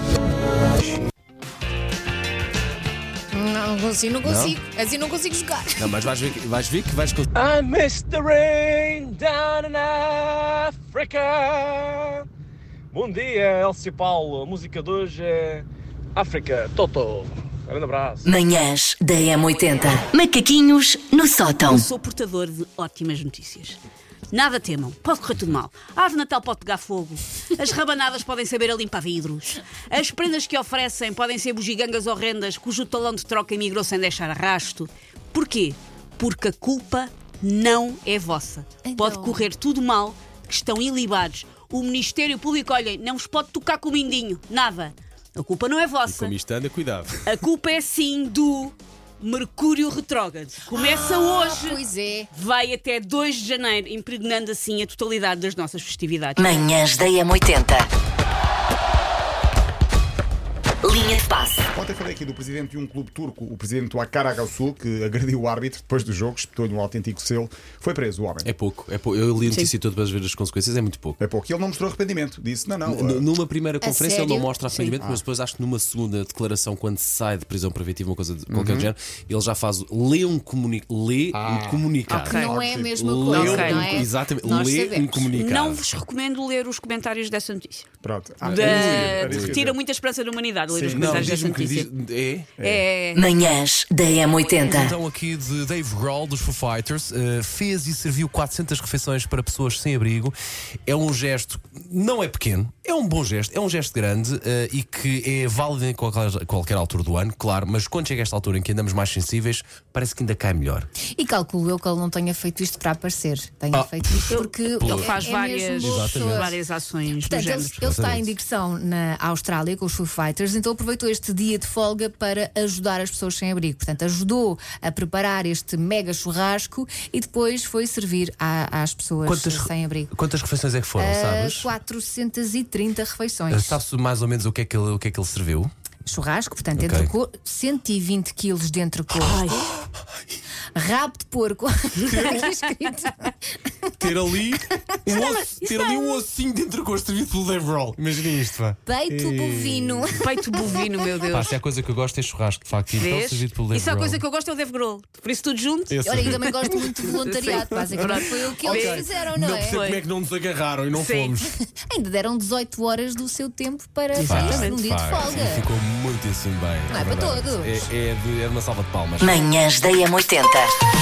Não consigo, não consigo. Assim não consigo jogar. Não, mas vais ver, que- vais ver que vais conseguir. I miss the rain down in Africa. Bom dia, Elcio Paulo. A música de hoje é África, Toto. Um Grande abraço. Manhãs da M80. Macaquinhos no sótão. Eu sou portador de ótimas notícias. Nada temam, pode correr tudo mal. A árvore de Natal pode pegar fogo. As rabanadas podem saber a limpar vidros. As prendas que oferecem podem ser bugigangas horrendas cujo talão de troca emigrou sem deixar arrasto. Porquê? Porque a culpa não é vossa. Então. Pode correr tudo mal, que estão ilibados. O Ministério Público, olhem, não vos pode tocar com o mindinho. Nada. A culpa não é vossa. Como isto anda, cuidado. A culpa é sim do Mercúrio Retrógrado. Começa hoje Pois é. vai até 2 de janeiro, impregnando assim a totalidade das nossas festividades. Manhãs da M80. Linha de passe. Ontem falei aqui do presidente de um clube turco, o presidente do Akaragasu, que agrediu o árbitro depois do jogo, espetou-lhe um autêntico selo. Foi preso o homem. É pouco. É pouco. Eu li a notícia toda para ver as consequências, é muito pouco. É pouco. E ele não mostrou arrependimento. Disse: não, não. N- eh, Numa primeira conferência ele não sério? mostra arrependimento, mas depois acho que numa segunda declaração, quando sai de prisão preventiva, uma coisa de qualquer Uhum. género, ele já faz. Lê um, comuni lê um comunicado. Ok. Não é a mesma Lê coisa, um Ok. não é? Exatamente, Nós lê um sabemos. comunicado. Não vos recomendo ler os comentários dessa notícia. Pronto. Ah, Da- era isso que eu ia dizer. Retira muita esperança da humanidade ler os Não, comentários dessa diz-me que notícia. diz- é. É. Manhãs da M80. Então aqui de Dave Grohl dos Foo Fighters eh, fez e serviu 400 refeições para pessoas sem abrigo. É um gesto, não é pequeno, é um bom gesto, é um gesto grande eh, e que é válido em qualquer, qualquer altura do ano, claro. Mas quando chega esta altura em que andamos mais sensíveis, parece que ainda cai melhor. E calculo eu que ele não tenha feito isto para aparecer. Tenha Ah. feito isto porque Ele faz é, é várias, mesmo boa pessoa. várias ações do Portanto, ele, género. ele está em digressão na Austrália com os Foo Fighters, então aproveitou este dia de folga para ajudar as pessoas sem abrigo. Portanto, ajudou a preparar este mega churrasco e depois foi servir a- às pessoas Quantas- sem abrigo. Quantas refeições é que Eh, foram, Ah, sabes? 430 Eh, refeições. Sabe-se mais ou menos o que é que ele, o que é que ele serviu? Churrasco, portanto, Ok. entrecô, 120 quilos de entrecô. Ai, Rabo de porco, está aqui escrito. ter ali é um osso, ter isso ali um ossinho de entrecosto servido pelo Dave Roll. Imaginem isto, pá. Peito bovino. Peito bovino, meu Pá, Deus. se há coisa que eu gosto é churrasco, de facto. E então Vês? servido pelo Dave Isso é a Roll. coisa que eu gosto, é o Dave Grohl. Por isso tudo junto. Esse. Olha, eu também gosto muito de voluntariado, Sim. basicamente foi o que eles Ok. fizeram, não, Não é? percebo como é que não nos agarraram e não Sim. fomos. Ainda deram 18 horas do seu tempo para Pá, sair um dia de pá, folga. Ficou muito assim bem. Não é para verdade. todos. É, é de, é de uma salva de palmas. Manhãs da M80.